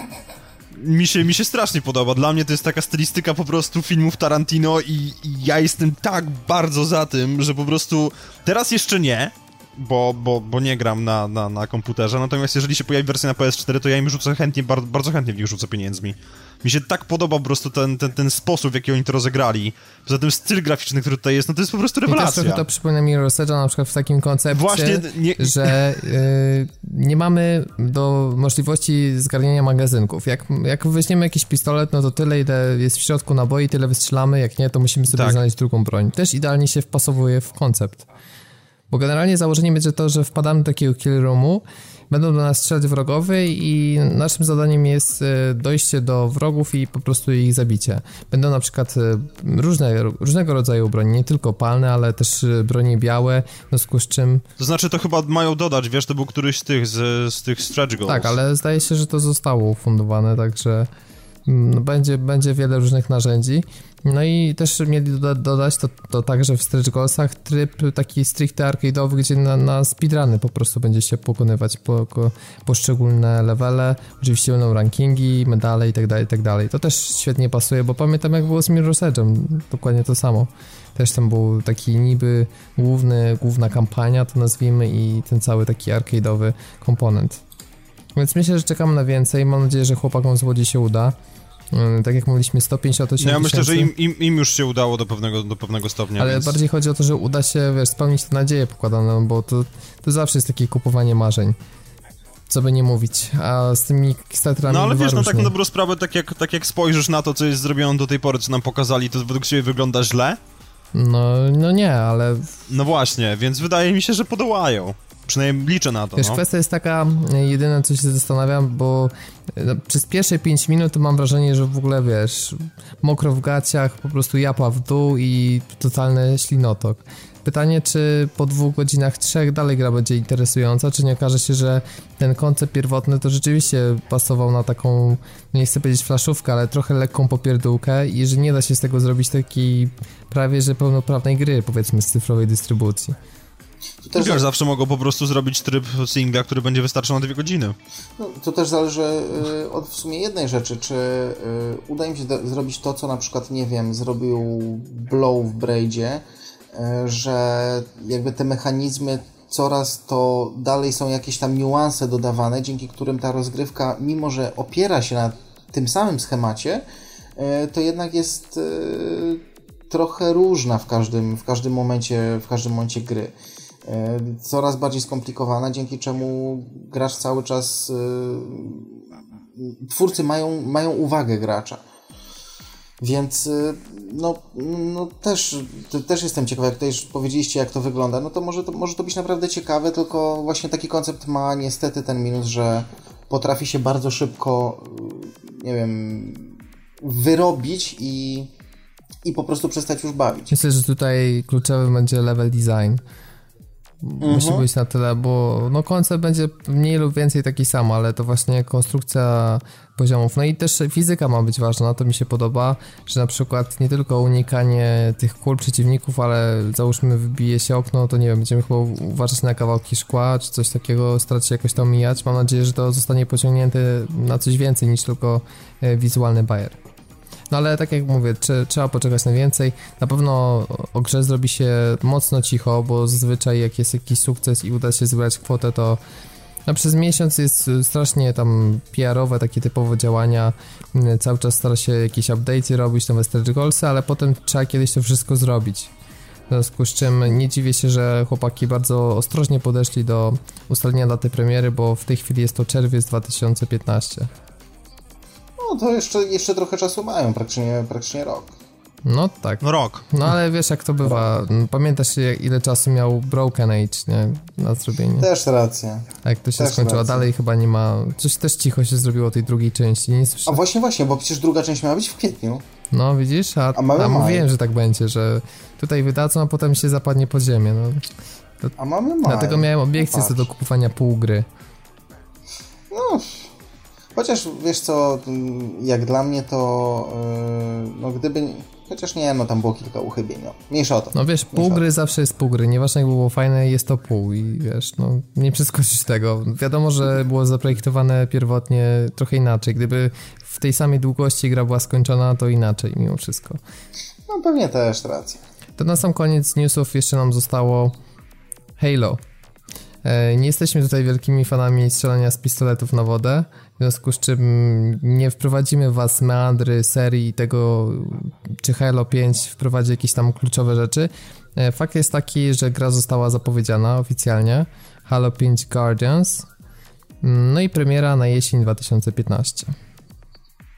Mi się, mi się strasznie podoba. Dla mnie to jest taka stylistyka po prostu filmów Tarantino i, i ja jestem tak bardzo za tym, że po prostu teraz jeszcze nie, bo, bo, bo nie gram na, na, na komputerze, natomiast jeżeli się pojawi wersja na PS4, to ja im rzucę chętnie, bardzo, bardzo chętnie w nich rzucę pieniędzmi. Mi się tak podoba po prostu ten, ten, ten sposób, w jaki oni to rozegrali. Poza tym styl graficzny, który tutaj jest, no to jest po prostu rewelacja. I też to przypomina mi Rosedża na przykład w takim koncepcie, Właśnie, nie... że yy, nie mamy do możliwości zgarniania magazynków. Jak, jak weźmiemy jakiś pistolet, no to tyle, ile jest w środku naboi, tyle wystrzelamy, jak nie, to musimy sobie tak. znaleźć drugą broń. Też idealnie się wpasowuje w koncept. Bo generalnie założeniem będzie to, że wpadamy do takiego kill roomu, będą do nas strzelać wrogowie i naszym zadaniem jest e, dojście do wrogów i po prostu ich zabicie. Będą na przykład e, różne, różnego rodzaju broni, nie tylko palne, ale też e, broni białe, w związku z czym... To znaczy to chyba mają dodać, wiesz, to był któryś z tych, z, z tych stretch goals. Tak, ale zdaje się, że to zostało ufundowane, także będzie, będzie wiele różnych narzędzi. No i też mieli doda dodać to, to także w Stretch Goalsach tryb taki stricte arcade'owy, gdzie na, na speedruny po prostu będzie się pokonywać po, po, poszczególne levele. Oczywiście będą rankingi, medale i tak dalej, i tak. To też świetnie pasuje, bo pamiętam jak było z Mirror's Edge'em, dokładnie to samo. Też tam był taki niby główny, główna kampania, to nazwijmy, i ten cały taki arcade'owy komponent. Więc myślę, że czekam na więcej. Mam nadzieję, że chłopakom z Łodzi się uda. Mm, tak jak mówiliśmy, 158 no Ja myślę, że im, im, im, już się udało do pewnego, do pewnego stopnia. Ale więc... bardziej chodzi o to, że uda się, wiesz, spełnić te nadzieje pokładane, bo to, to zawsze jest takie kupowanie marzeń. Co by nie mówić, a z tymi Kickstarterami No ale wiesz, no tak na dobrą sprawę, tak jak, tak jak spojrzysz na to, co jest zrobione do tej pory, co nam pokazali, to według siebie wygląda źle? No, no nie, ale... No właśnie, więc wydaje mi się, że podołają. Przynajmniej liczę na to. Wiesz, no. kwestia jest taka, jedyne co się zastanawiam, bo no, przez pierwsze 5 minut mam wrażenie, że w ogóle wiesz, mokro w gaciach, po prostu japa w dół i totalny ślinotok. Pytanie, czy po dwóch godzinach, trzech dalej gra będzie interesująca, czy nie okaże się, że ten koncept pierwotny to rzeczywiście pasował na taką, nie chcę powiedzieć flaszówkę, ale trochę lekką popierdółkę i że nie da się z tego zrobić takiej prawie, że pełnoprawnej gry, powiedzmy, z cyfrowej dystrybucji. To też Wiesz, zawsze mogą po prostu zrobić tryb singla, który będzie wystarczał na dwie godziny. No, to też zależy y, od w sumie jednej rzeczy, czy y, uda im się do, zrobić to, co na przykład, nie wiem, zrobił Blow w Braidzie, y, że jakby te mechanizmy coraz to dalej są jakieś tam niuanse dodawane, dzięki którym ta rozgrywka, mimo że opiera się na tym samym schemacie, to jednak jest trochę różna w każdym, w każdym momencie, w każdym momencie gry. E, coraz bardziej skomplikowana, dzięki czemu gracz cały czas. E, twórcy mają, mają uwagę gracza. Więc e, no, no też, też jestem ciekawy, jak tutaj już powiedzieliście, jak to wygląda, no to może, to może to być naprawdę ciekawe, tylko właśnie taki koncept ma niestety ten minus, że potrafi się bardzo szybko, nie wiem, wyrobić i, i po prostu przestać już bawić. Myślę, że tutaj kluczowy będzie level design musi mhm. być na tyle, bo no koncept będzie mniej lub więcej taki sam, ale to właśnie konstrukcja poziomów. No i też fizyka ma być ważna, to mi się podoba, że na przykład nie tylko unikanie tych kul przeciwników, ale załóżmy wybije się okno, to nie wiem, będziemy chyba uważać na kawałki szkła, czy coś takiego, starać się jakoś to omijać. Mam nadzieję, że to zostanie pociągnięte na coś więcej niż tylko e, wizualny bajer. No ale tak jak mówię, czy, trzeba poczekać na więcej. Na pewno o grze zrobi się mocno cicho, bo zazwyczaj jak jest jakiś sukces i uda się zebrać kwotę, to no przez miesiąc jest strasznie tam PR-owe, takie typowe działania. Cały czas stara się jakieś update'y robić, nowe stretch goalsy, ale potem trzeba kiedyś to wszystko zrobić. W związku z czym nie dziwię się, że chłopaki bardzo ostrożnie podeszli do ustalenia daty premiery, bo w tej chwili jest to czerwiec 2015. No to jeszcze, jeszcze trochę czasu mają, praktycznie, praktycznie rok. No tak. No rok. No ale wiesz jak to bywa. Pamiętasz ile czasu miał Broken Age, nie? Na zrobienie. Też racja. A jak to się też skończyło, racja. dalej chyba nie ma... Coś też cicho się zrobiło tej drugiej części, nie słyszę. A właśnie, właśnie, bo przecież druga część miała być w kwietniu. No widzisz, a, a, a mówiłem, że tak będzie, że tutaj wydadzą, a potem się zapadnie pod ziemię, no. To, a mamy maj. Dlatego miałem obiekcje no co do kupowania pół gry. No, chociaż wiesz co, jak dla mnie to, yy, no gdyby Chociaż nie, no tam było kilka uchybień, no. Mniejsza o to. No wiesz, pół gry zawsze jest pół gry, nieważne jak było fajne, jest to pół i wiesz, no nie przeskoczysz tego. Wiadomo, że było zaprojektowane pierwotnie trochę inaczej. Gdyby w tej samej długości gra była skończona, to inaczej mimo wszystko. No pewnie też racja. To na sam koniec newsów jeszcze nam zostało Halo. E, nie jesteśmy tutaj wielkimi fanami strzelania z pistoletów na wodę, związku z czym nie wprowadzimy was meandry serii tego, czy Halo 5 wprowadzi jakieś tam kluczowe rzeczy. E, fakt jest taki, że gra została zapowiedziana oficjalnie. Halo 5 Guardians. No i premiera na jesień 2015.